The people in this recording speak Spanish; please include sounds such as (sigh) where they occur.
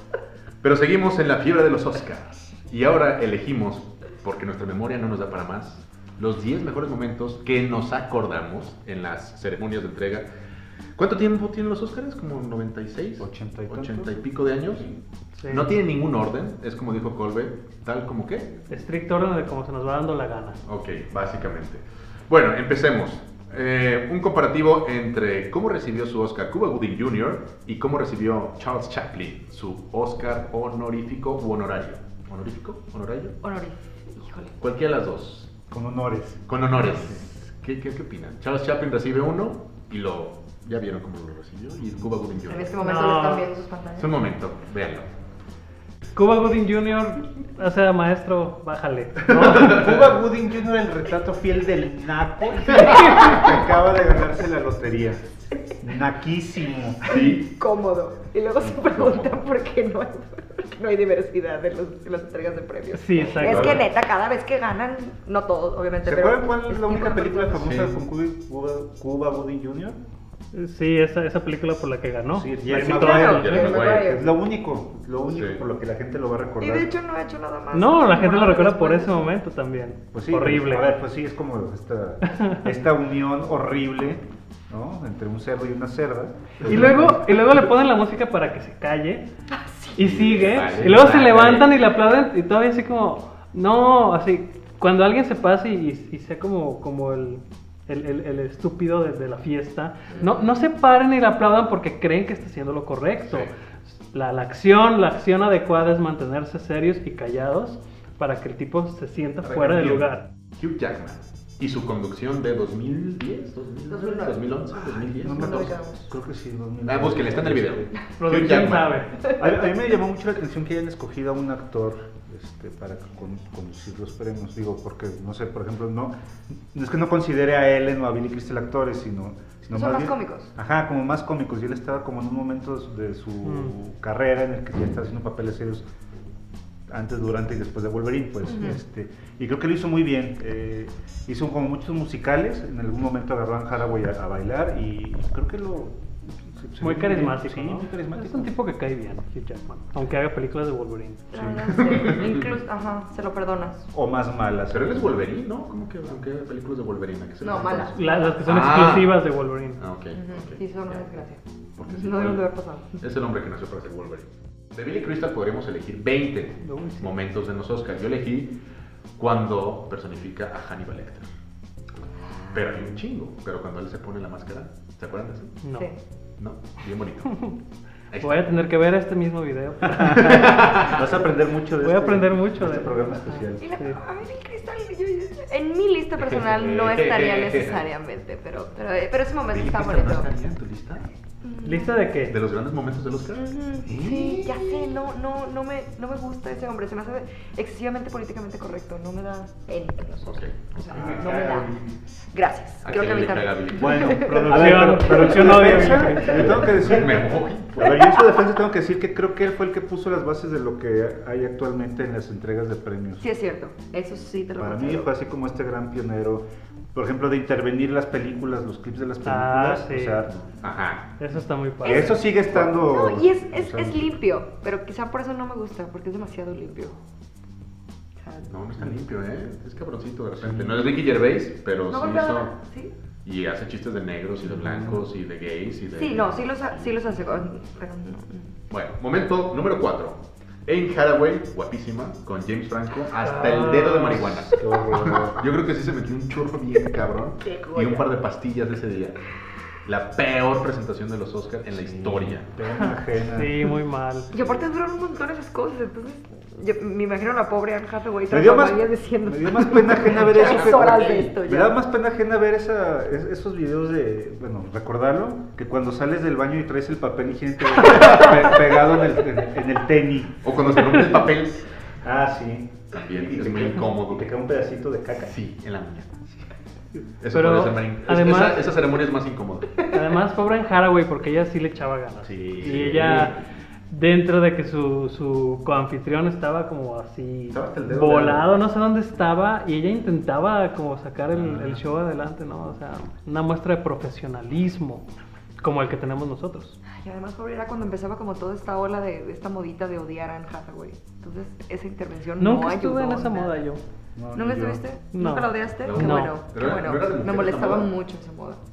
Pero seguimos en la fiebre de los Oscars. Y ahora elegimos, porque nuestra memoria no nos da para más, los 10 mejores momentos que nos acordamos en las ceremonias de entrega. ¿Cuánto tiempo tienen los Oscars? ¿Como 96? 80 y 80 y pico de años. Sí. No tiene ningún orden, es como dijo Colbe, tal como qué. Estricto orden de cómo se nos va dando la gana. Ok, básicamente. Bueno, empecemos. Eh, un comparativo entre cómo recibió su Oscar Cuba Gooding Jr. y cómo recibió Charles Chaplin su Oscar honorífico u honorario. ¿Honorífico? ¿Honorario? Honori. Híjole. Cualquiera de las dos. Con honores. Con honores. ¿Qué, qué, qué opinan? Charles Chaplin recibe uno y lo... Ya vieron cómo lo recibió. Y Cuba Gooding En Jr. este momento No. lo están viendo sus pantallas. Es un momento, véanlo. Cuba Gooding Jr., o sea, maestro, bájale. ¿no? Cuba Gooding Jr., el retrato fiel del naco (laughs) que acaba de ganarse la lotería. Naquísimo. Sí. Cómodo. Y luego se preguntan por qué no hay, por qué no hay diversidad en, los- en las entregas de premios. Sí, exacto. Es que neta, cada vez que ganan, no todos, obviamente. ¿Se pero acuerdan cuál es la única película famosa Sí. con Cuba, Cuba, Cuba Gooding Jr.? Sí, esa, esa película por la que ganó. Sí, Jerry Maguire. Es lo único, lo único Sí. por lo que la gente lo va a Y recordar. de hecho no ha hecho nada más. No, la gente lo recuerda por ese momento también. Pues sí, Horrible. A ver, pues sí, es como esta, (laughs) esta unión horrible, ¿no? Entre un cerdo y una cerda. Y luego, y luego le ponen la música para que se calle. Ah, Y sigue. Vale, y luego se levantan y le aplauden. Y todavía así como. No, así. Cuando alguien se pase y, y sea como, como el, el, el- el estúpido de, de la fiesta, no, no se paren y le aplaudan porque creen que está haciendo lo correcto. La, la acción, la acción adecuada es mantenerse serios y callados para que el tipo se sienta fuera del lugar. Hugh Jackman y su conducción de 2010, 2009, 2011, 2010. No me 14. acuerdo. Creo que sí, 2000. Ah, búsquenle, está en el video. Hugh Jackman. sabe. A, a mí me llamó mucho la atención que hayan escogido a un actor este, para con- conducir los premios. Digo, porque, no sé, por ejemplo, no, es que no considere a Ellen o a Billy Crystal actores, sino. sino Son más bien- cómicos. Ajá, como más cómicos. Y él estaba como en un momento de su Mm. carrera en el que ya está haciendo papeles serios antes, durante y después de Wolverine, pues, este, y creo que lo hizo muy bien. eh, hizo como muchos musicales, en algún momento agarró a Haraway a, a bailar y creo que lo... se- se Muy carismático. Sí, ¿no? muy carismático. Es un tipo que cae bien, Hugh Jackman. Aunque haga películas de Wolverine. Ah, ya sé. Incluso, ajá, se lo perdonas. O más malas. Pero él es Wolverine, ¿no? ¿Cómo que aunque hay películas de Wolverine? ¿a qué se No, malas. La- las que son Ah. exclusivas de Wolverine. Ah, ok. Ujú, ok. Sí, son una desgracia. Porque sí, No deben de haber pasado. Es el hombre que nació para ser Wolverine. De Billy Crystal podríamos elegir 20 Uy, sí. momentos de los Oscars. Yo elegí cuando personifica a Hannibal Lecter. Pero hay un chingo. Pero cuando él se pone la máscara, ¿se acuerdan de eso? No. Sí. No, bien bonito. (laughs) Voy a tener que ver este mismo video. (laughs) Vas a aprender mucho de Voy a este- aprender mucho de este programa especial. Y la, Sí. a mí Bill Crystal, yo- en mi lista personal no (laughs) estaría necesariamente, pero, pero, pero ese momento está bonito. no estaría en tu lista? ¿Lista de qué? De los grandes momentos del Oscar. Sí, ya sé, no, no, no, me, no me gusta ese hombre, se me hace excesivamente políticamente correcto, no me da en los ojos. Ok. O sea, no me da. Gracias. ¿A Creo que a mí también. Bueno, (laughs) Producción- producción Crystal. yo (laughs) tengo que decir, Me voy. a ver, yo en su defensa tengo que decir que creo que él fue el que puso las bases de lo que hay actualmente en las entregas de premios. Sí, es cierto, eso sí te lo Para mí fue así como este gran pionero, por ejemplo, de intervenir las películas, los clips de las Ah, películas. sí. O sea, Ajá. Eso está muy padre. eso sigue estando. No, y es, es, sea, es limpio, pero quizá por eso no me gusta, porque es demasiado limpio. No, no está limpio, ¿eh? Es cabroncito de repente. No es Ricky Gervais, pero no sí hizo... ¿sí? Y hace chistes de negros y de blancos y de gays y de... Sí, no, sí los, ha- sí los hace, pero. Bueno, momento número 4. Anne Hathaway, guapísima, con James Franco, hasta el dedo de marihuana. Yo creo que sí se metió un churro bien cabrón Qué y un par de pastillas de ese día. La peor presentación de los Oscars en la historia. Pena ajena. Sí, muy mal. Y aparte duran un montón esas cosas, entonces yo me imagino a la pobre Anne Hathaway Me dio, más, diciendo me dio más pena ajena ver eso. horas de esto Me da más pena ajena ver esa, es- esos videos de, bueno, recordarlo, que cuando sales del baño y traes el papel higiénico (laughs) pe- pegado en el, en, en el tenis. O cuando se rompe el papel, Ah, sí. también Y es te muy incómodo. Te queda un pedacito de caca. Sí, en la uña. Eso Pero, puede ser más in- además- esa, esa ceremonia es más incómoda. Además, pobre en Haraway, porque ella sí le echaba ganas. Sí. Y ella Dentro de que su, su coanfitrión estaba como así volado, no sé dónde estaba, y ella intentaba como sacar el, Ah. el show adelante, ¿no? O sea, una muestra de profesionalismo, como el que tenemos nosotros. Y además, pobre, era cuando empezaba como toda esta ola de, de esta modita de odiar a Anne Hathaway. Entonces, esa intervención Nunca no estuve en ayudó esa nada. moda yo. No, ¿Nunca estuviste? No. ¿Nunca la odiaste? No. Qué No. bueno, qué bueno. ¿no era de Me molestaba mucho esa moda.